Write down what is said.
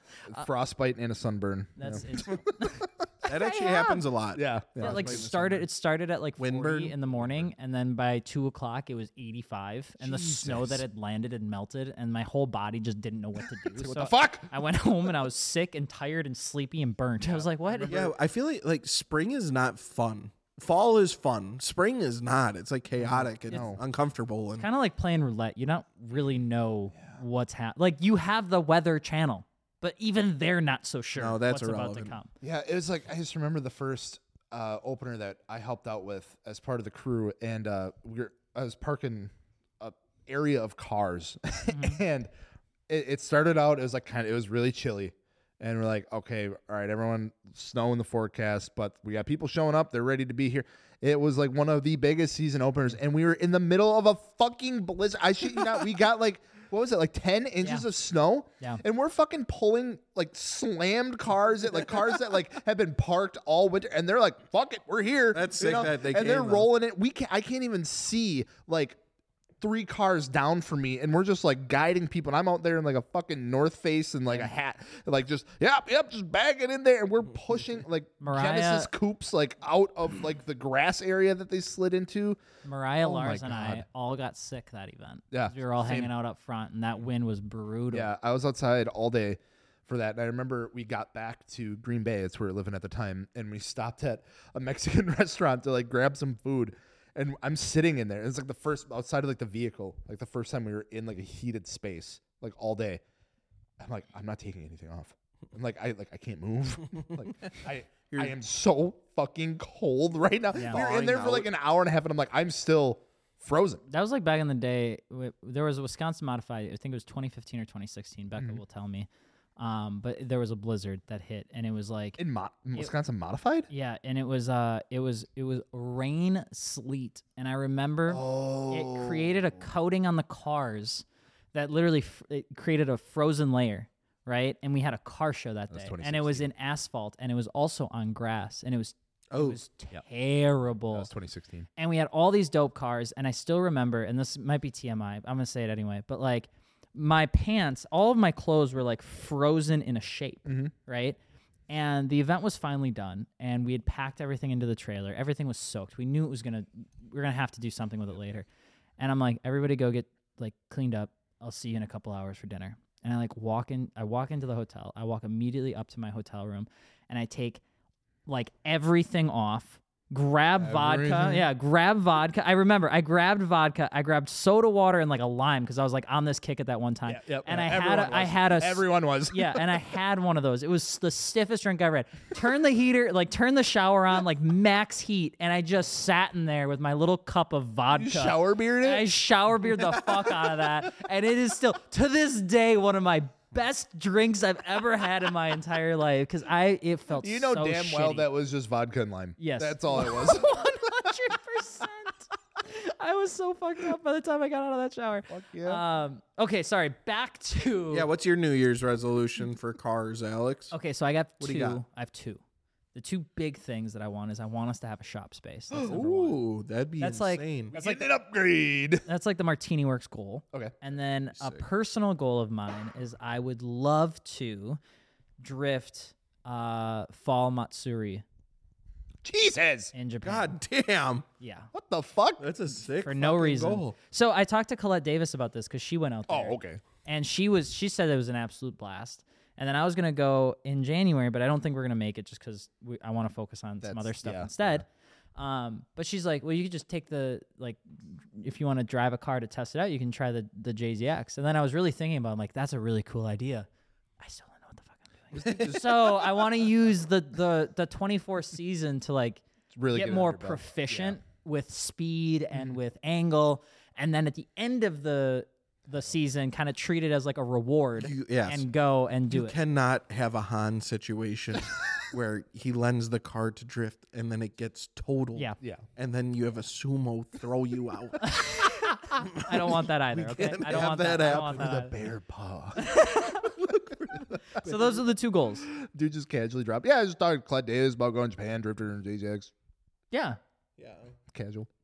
Frostbite and a sunburn. Uh, That's yeah. it's, That actually happens a lot. yeah. it, like started it started at like Windburn? 40 in the morning and then by two o'clock it was 85 and the snow that had landed had melted and my whole body just didn't know what to do. so what the fuck? I went home and I was sick and tired and sleepy and burnt. I was like, what? Yeah, I feel like like spring is not fun. Fall is fun. Spring is not. It's like chaotic and uncomfortable and kind of like playing roulette. You don't really know what's happening. Like you have the weather channel, but even they're not so sure No, that's what's about irrelevant. to come. Yeah, it was like I just remember the first uh, opener that I helped out with as part of the crew, and uh, we were I was parking a area of cars, Mm-hmm. and it, it started out it was like kind of it was really chilly, and we're like, okay, all right, everyone, snow in the forecast, but we got people showing up, they're ready to be here. It was like one of the biggest season openers, and we were in the middle of a fucking blizzard. I shit you not, we got like. What was it like? Ten inches Yeah. of snow, Yeah. and we're fucking pulling like slammed cars at like cars that like have been parked all winter, and they're like, "Fuck it, we're here." That's you sick that they and they're came, though. rolling it. We can I can't even see like three cars down from me, and we're just like guiding people. And I'm out there in like a fucking North Face and like a hat, and, like just yep, yep, just bagging in there, and we're pushing like Mariah- Genesis coupes like out of like the grass area that they slid into. Mariah Oh my Lars and I God. all got sick that event. Yeah, 'Cause we were all same. hanging out up front, and that wind was brutal. Yeah, I was outside all day for that. And I remember we got back to Green Bay, it's where we were living at the time, and we stopped at a Mexican restaurant to like grab some food. And I'm sitting in there. and it's like the first outside of like the vehicle, like the first time we were in like a heated space, like all day. I'm like, I'm not taking anything off. I'm like, I like I can't move. like I I am so fucking cold right now. We were in Thawing there for like an hour and a half, and I'm like, I'm still frozen. That was like back in the day. w- There was a Wisconsin modified. I think it was 2015 or 2016. Becca Mm-hmm. will tell me. Um, but there was a blizzard that hit, and it was like In Mo- Wisconsin modified? Yeah, and it was uh it was it was rain sleet and I remember it created a Oh. coating on the cars that literally f- it created a frozen layer, right? And we had a car show that day. And it was in asphalt and it was also on grass and it was oh, terrible. That was 2016. and we had all these dope cars and I still remember and this might be TMI, but I'm going to say it anyway, but like my pants, all of my clothes were like frozen in a shape, right? And the event was finally done, and we had packed everything into the trailer. Everything was soaked. We knew it was gonna, we are gonna have to do something with it later. And I'm like, everybody go get like cleaned up. I'll see you in a couple hours for dinner. And I like walk in. I walk into the hotel. I walk immediately up to my hotel room, and I take like everything off. Grab vodka. Everything. Yeah, grab vodka. I remember I grabbed vodka. I grabbed soda water and like a lime because I was like on this kick at that one time. and I had a, I had a s- everyone was yeah, and I had one of those. It was the stiffest drink I ever had. Turn the heater, like turn the shower on, like max heat, and I just sat in there with my little cup of vodka. shower beard. And I shower beard the fuck out of that, and it is still to this day one of my best drinks I've ever had in my entire life because I it felt You know so damn well shitty. that was just vodka and lime. Yes. that's all it was. hundred percent. I was so fucked up by the time I got out of that shower. Fuck yeah. Um, okay, sorry. Back to yeah. What's your New Year's resolution for cars, Alex? Okay, so I got What do two. you got? I have two. The two big things that I want is I want us to have a shop space. That's number one. Ooh, that'd be That's like- insane. that's like an upgrade. That's like the Martini Works goal. Okay. And then a personal goal of mine is I would love to drift uh, Fall Matsuri Jesus. in Japan. God damn. Yeah. What the fuck? That's a sick For no fucking reason. goal. So I talked to Colette Davis about this because she went out there. Oh, okay. and she was she said it was an absolute blast and then i was going to go in january but i don't think we're going to make it just because i want to focus on some That's- other stuff yeah, instead um, but she's like well you could just take the like if you want to drive a car to test it out you can try the the jzx and then i was really thinking about it, I'm like that's a really cool idea i still don't know what the fuck i'm doing so i want to use the the the 24th season to like really get good more underbelly. Yeah. proficient with speed and with angle and then at the end of the the season kind of treat it as like a reward You- yes. and go and do You it cannot have a Han situation where he lends the car to drift and then it gets totaled. Yeah. Yeah. And then you have a sumo throw you out. i don't want that either okay can't i don't have want that that, I don't want happen that either. Bear paw. so those are the two goals Dude just casually dropped. Yeah, I just talked to Clyde Davis about going to Japan, Drifter, and JJX. yeah yeah. Casual.